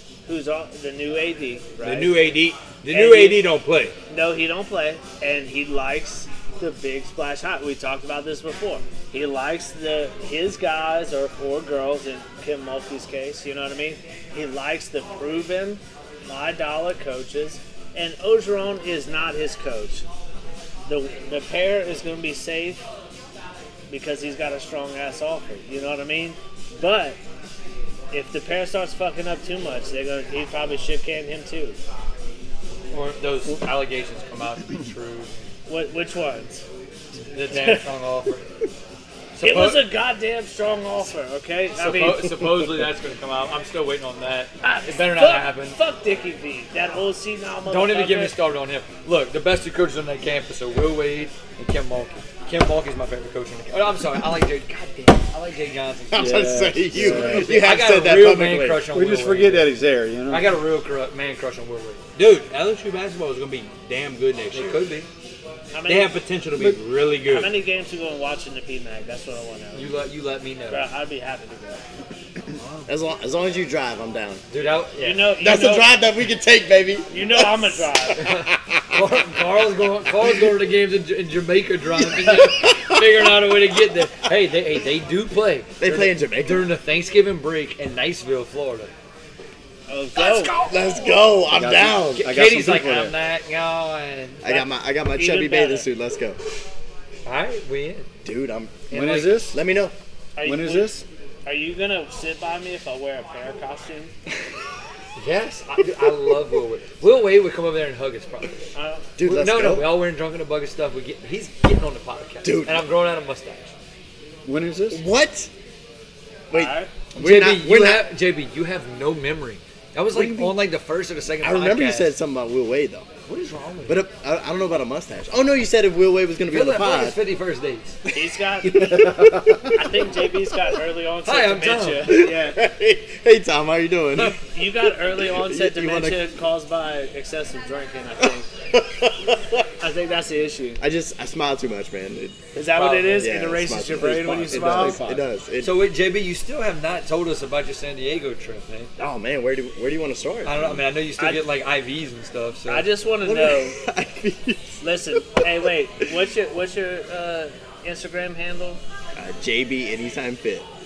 who's all, the new AD, right? The new AD, the And new he- AD don't play. No, he don't play, and he likes the big splash hot. We talked about this before. He likes the his guys or, or girls in Kim Mulkey's case. You know what I mean? He likes the proven, high dollar coaches, and Ogeron is not his coach. The the pair is going to be safe because he's got a strong ass offer. You know what I mean? But if the pair starts fucking up too much, they're going. to He probably shit can him too. Or if those allegations come out to be true, What which ones? the damn strong offer. It was a goddamn strong offer, okay? I mean, Suppo- supposedly that's going to come out. I'm still waiting on that. I- It better not fuck, happen. Fuck Dickie V. That whole senile motherfucker. Don't even get me started on him. Look, the best two coaches on that campus are Will Wade and Kim Mulkey. Kim Mulkey's my favorite coach on the campus. Oh, I'm sorry. I like Jay. God damn. it. I like Jay Johnson. I'm about to say you you I have got a said that real publicly. man crush on We Will just Wade. forget that he's there, you know. I got a real cru- man crush on Will Wade. Dude, LSU basketball is going to be damn good next It year. could be. How many, They have potential to be really how good. many games we going watching the PMAC? That's what I want to know. You let you let me Bro, know, I'd be happy to go. As long, as long as you drive, I'm down. dude. I, yeah. You know, you That's know, a drive that we can take, baby. You know I'm a drive. Carl- Carl's going. Carl's going to the games in, in Jamaica, driving, figuring out a way to get there. Hey, they hey, they do play. They play in during Jamaica. the Thanksgiving break in Niceville, Florida. Oh, Let's go. I'm got down. I got some Katie's like, people I'm there. not going. I got my I got my Even chubby better. bathing suit. Let's go, All right, we in. dude. I'm. When is And, like, this? Let me know. Are you- When is would- this? Are you going to sit by me if I wear a pair costume? Yes, I, dude, I love Will Wade. Will Wade would come over there and hug us probably. Uh, Dude, let's no, go. no, we all wearing drunk in a bug of stuff. We get, he's getting on the podcast, Dude. and I'm growing out a mustache. When is this? What? Wait, all right. we're JB, not. you We're not. have JB, you have no memory. That was like on like the first or the second. I remember you podcast. said something about Will Wade though, what is wrong with but uh, I, I don't know about a mustache. Oh no, you said if Will Wade was going to you? be on Feel the that like pod. it's 51st dates. He's got. I think JB's got early onset Hi, I'm Tom. dementia. Yeah. hey Tom, how you doing? You got early onset You- you wanna- dementia caused by excessive drinking, I think. I think that's the issue. I just I smile too much, man. It, Is that what it is? it yeah, I smile erases too your much. brain when you It smile. does. It does. It, So wait, JB, you still have not told us about your San Diego trip, man. oh man, where do where do you want to start? I don't know. I mean, I know you still I- get like IVs and stuff. So I just want to know. know. Listen, hey, wait. What's your what's your uh, Instagram handle? Uh, JB anytime fit.